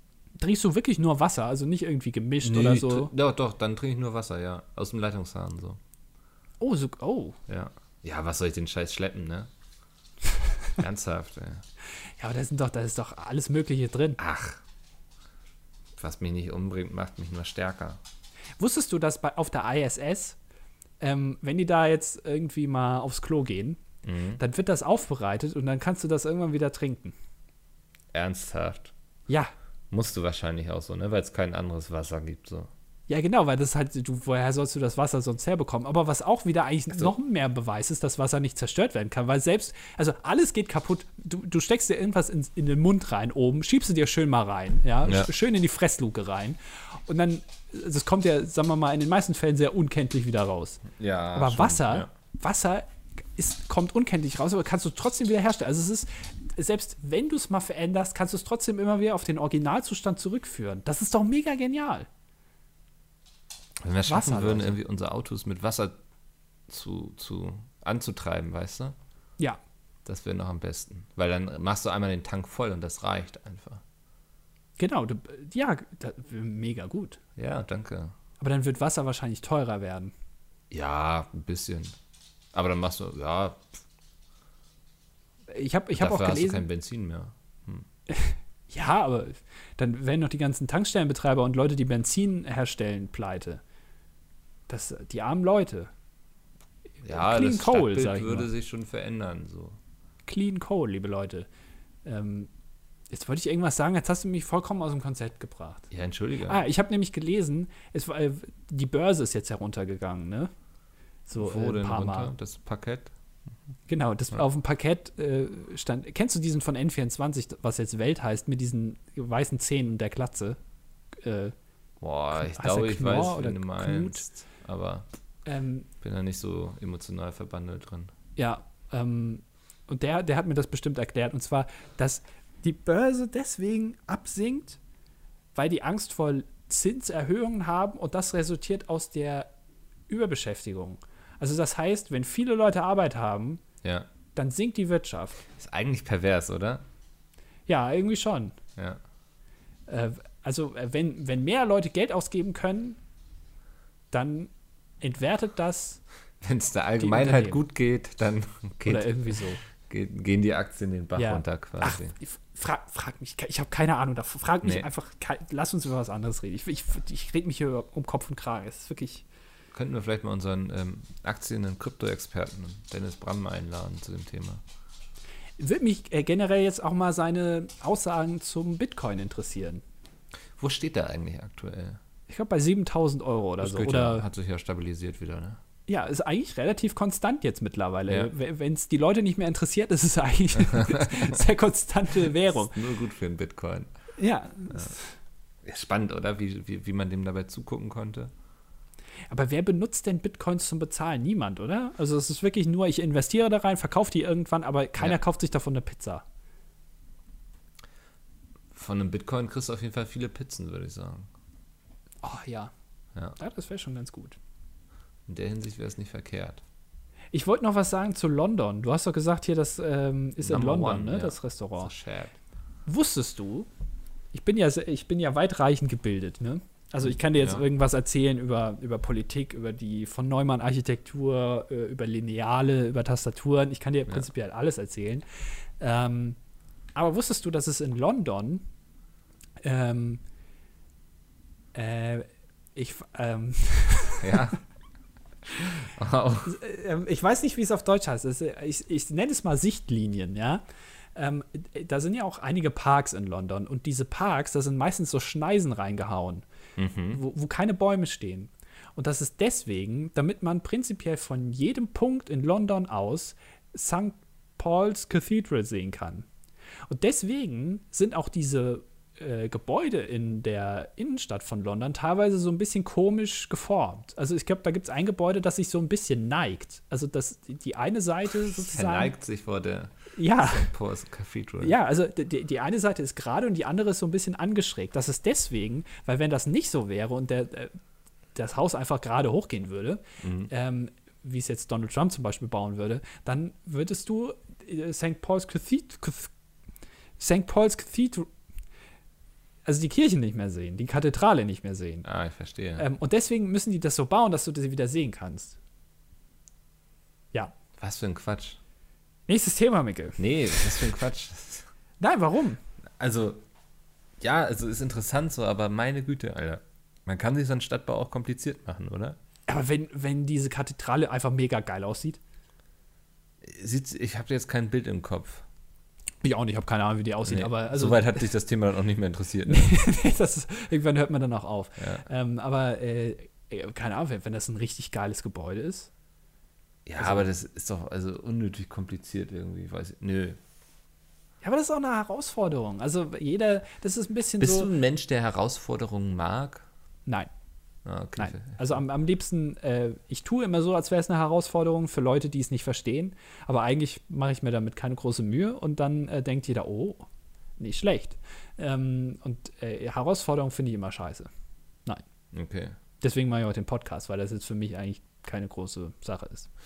Trinkst du wirklich nur Wasser, also nicht irgendwie gemischt Nee, oder ich so? tr- Doch, doch, dann trinke ich nur Wasser, ja. Aus dem Leitungshahn so. Oh, so, oh, Ja. Ja, was soll ich den Scheiß schleppen, ne? Ernsthaft, ey. Ja, aber da, sind doch, da ist doch alles Mögliche drin. Ach. Was mich nicht umbringt, macht mich nur stärker. Wusstest du, dass bei, auf der ISS, ähm, wenn die da jetzt irgendwie mal aufs Klo gehen, Mhm. dann wird das aufbereitet und dann kannst du das irgendwann wieder trinken. Ernsthaft. Ja, Musst du wahrscheinlich auch so, ne? Weil es kein anderes Wasser gibt, so. ja genau, weil das ist halt, du, woher sollst du das Wasser sonst herbekommen? Aber was auch wieder eigentlich noch mehr Beweis ist, dass Wasser nicht zerstört werden kann, weil selbst, also alles geht kaputt. Du, du steckst dir irgendwas in, in den Mund rein oben, schiebst du dir schön mal rein, ja, Ja. Sch- schön in die Fressluke rein und dann, das kommt ja, sagen wir mal, in den meisten Fällen sehr unkenntlich wieder raus. Ja. Aber Ah, schon, Wasser, ja. Wasser ist, kommt unkenntlich raus, aber kannst du trotzdem wieder herstellen. Also es ist, selbst wenn du es mal veränderst, kannst du es trotzdem immer wieder auf den Originalzustand zurückführen. Das ist doch mega genial. Wenn wir es schaffen Wasser, würden, Leute. irgendwie unsere Autos mit Wasser zu, zu anzutreiben, weißt du? Ja. Das wäre noch am besten. Weil dann machst du einmal den Tank voll und das reicht einfach. Genau, du, ja, da, mega gut. Ja, danke. Aber dann wird Wasser wahrscheinlich teurer werden. Ja, ein bisschen. Aber dann machst du, ja, Ich habe ich hab dafür auch hast du kein gelesen, Benzin mehr. ja, aber dann werden doch die ganzen Tankstellenbetreiber und Leute, die Benzin herstellen, pleite. Das, die armen Leute. Ja, äh, Clean das Coal, Stadtbild sag ich würde mal. sich schon verändern. So. Clean Coal, liebe Leute. Ähm, jetzt wollte ich irgendwas sagen, jetzt hast du mich vollkommen aus dem Konzept gebracht. Ja, entschuldige. Ah, ich habe nämlich gelesen, es war, äh, die Börse ist jetzt heruntergegangen, ne? So äh, Wo ein denn paar runter? Mal. Das Parkett? Genau, das auf dem Parkett äh, stand. Kennst du diesen von N24, was jetzt Welt heißt, mit diesen weißen Zähnen und der Glatze? Äh, Boah, ich Heißt der glaube, ich Knorr weiß, oder wen du Knut? meinst. Aber ähm, bin da nicht so emotional verbandelt drin. Ja, ähm, und der, der hat mir das bestimmt erklärt, und zwar, dass die Börse deswegen absinkt, weil die Angst vor Zinserhöhungen haben und das resultiert aus der Überbeschäftigung. Also das heißt, wenn viele Leute Arbeit haben, Ja. dann sinkt die Wirtschaft. Ist eigentlich pervers, oder? Ja, irgendwie schon. Ja. Äh, also äh, wenn, wenn mehr Leute Geld ausgeben können, dann entwertet das Wenn es der Allgemeinheit Unternehmen. gut geht, dann oder geht, irgendwie so. geht, gehen die Aktien den Bach Ja. runter quasi. Ach, f- frag, frag mich, ich habe keine Ahnung. davon. Frag mich Nee. einfach, ke- lass uns über was anderes reden. Ich, ich, ich rede mich hier um Kopf und Kragen. Es ist wirklich, Könnten wir vielleicht mal unseren ähm, Aktien- und Krypto-Experten Dennis Bramm einladen zu dem Thema. würde mich äh, generell jetzt auch mal seine Aussagen zum Bitcoin interessieren. Wo steht der eigentlich aktuell? Ich glaube bei 7000 Euro oder Das so. geht Also, Oder ja, hat sich ja stabilisiert wieder, ne? Ja, ist eigentlich relativ konstant jetzt mittlerweile. Ja. Wenn es die Leute nicht mehr interessiert, ist es eigentlich eine sehr konstante Währung. Ist nur gut für den Bitcoin. Ja. Ja, Spannend, oder? Wie, wie, wie man dem dabei zugucken konnte. Aber wer benutzt denn Bitcoins zum Bezahlen? Niemand, oder? Also es ist wirklich nur, ich investiere da rein, verkaufe die irgendwann, aber keiner Ja. kauft sich davon eine Pizza. Von einem Bitcoin kriegst du auf jeden Fall viele Pizzen, würde ich sagen. Oh ja. Ja. ja das wäre schon ganz gut. In der Hinsicht wäre es nicht verkehrt. Ich wollte noch was sagen zu London. Du hast doch gesagt, hier, das ähm, ist in Number London, one, ne? ja. Das Restaurant. Verschärft. Wusstest du, ich bin ja, se- ich bin ja weitreichend gebildet, ne? Also ich kann dir jetzt Ja. irgendwas erzählen über, über Politik, über die von Neumann Architektur, äh, über Lineale, über Tastaturen. Ich kann dir prinzipiell alles erzählen. Ähm, aber wusstest du, dass es in London ähm, äh, ich, ähm, Ja. Wow. ähm, ich weiß nicht, wie es auf Deutsch heißt. Es, äh, ich, ich nenne es mal Sichtlinien, ja. Ähm, äh, da sind ja auch einige Parks in London und diese Parks, da sind meistens so Schneisen reingehauen, wo, wo keine Bäume stehen. Und das ist deswegen, damit man prinzipiell von jedem Punkt in London aus St. Paul's Cathedral sehen kann. Und deswegen sind auch diese äh, Gebäude in der Innenstadt von London teilweise so ein bisschen komisch geformt. Also ich glaube, da gibt es ein Gebäude, das sich so ein bisschen neigt. Also das, die- die eine Seite Er sozusagen. neigt sich vor der Ja. Paul's Cathedral. Ja, also d- die, die eine Seite ist gerade und die andere ist so ein bisschen angeschrägt. Das ist deswegen, weil wenn das nicht so wäre und der, äh, das Haus einfach gerade hochgehen würde, ähm, wie es jetzt Donald Trump zum Beispiel bauen würde, dann würdest du äh, St. Paul's Cathedral, St. Paul's Cathedral, also die Kirche nicht mehr sehen, die Kathedrale nicht mehr sehen. Ah, ich verstehe. Ähm, und deswegen müssen die das so bauen, dass du sie wieder sehen kannst. Ja. Was für ein Quatsch. Nächstes Thema, Mikkel. Nee, was für ein Quatsch. Nein, warum? Also, ja, also ist interessant so, aber meine Güte, Alter. Man kann sich so einen Stadtbau auch kompliziert machen, oder? Aber wenn, wenn diese Kathedrale einfach mega geil aussieht, Sieht's, ich habe jetzt kein Bild im Kopf. Ich auch nicht, ich habe keine Ahnung, wie die aussieht, Nee, aber also, Soweit hat sich das Thema dann auch nicht mehr interessiert. Ne? das ist, irgendwann hört man dann auch auf. Ja. Ähm, aber äh, äh, keine Ahnung, wenn- wenn das ein richtig geiles Gebäude ist. Ja, aber das ist doch also unnötig kompliziert irgendwie, weiß ich. Nö. Ja, aber das ist auch eine Herausforderung. Also jeder, das ist ein bisschen Bist so. du ein Mensch, der Herausforderungen mag? nein, Ah, okay. nein. Also am, am liebsten, äh, ich tue immer so, als wäre es eine Herausforderung für Leute, die es nicht verstehen. Aber eigentlich mache ich mir damit keine große Mühe und dann äh, denkt jeder, oh, nicht schlecht. Ähm, und äh, Herausforderung finde ich immer scheiße. Okay. Deswegen mache ich auch den Podcast, weil das jetzt für mich eigentlich keine große Sache ist.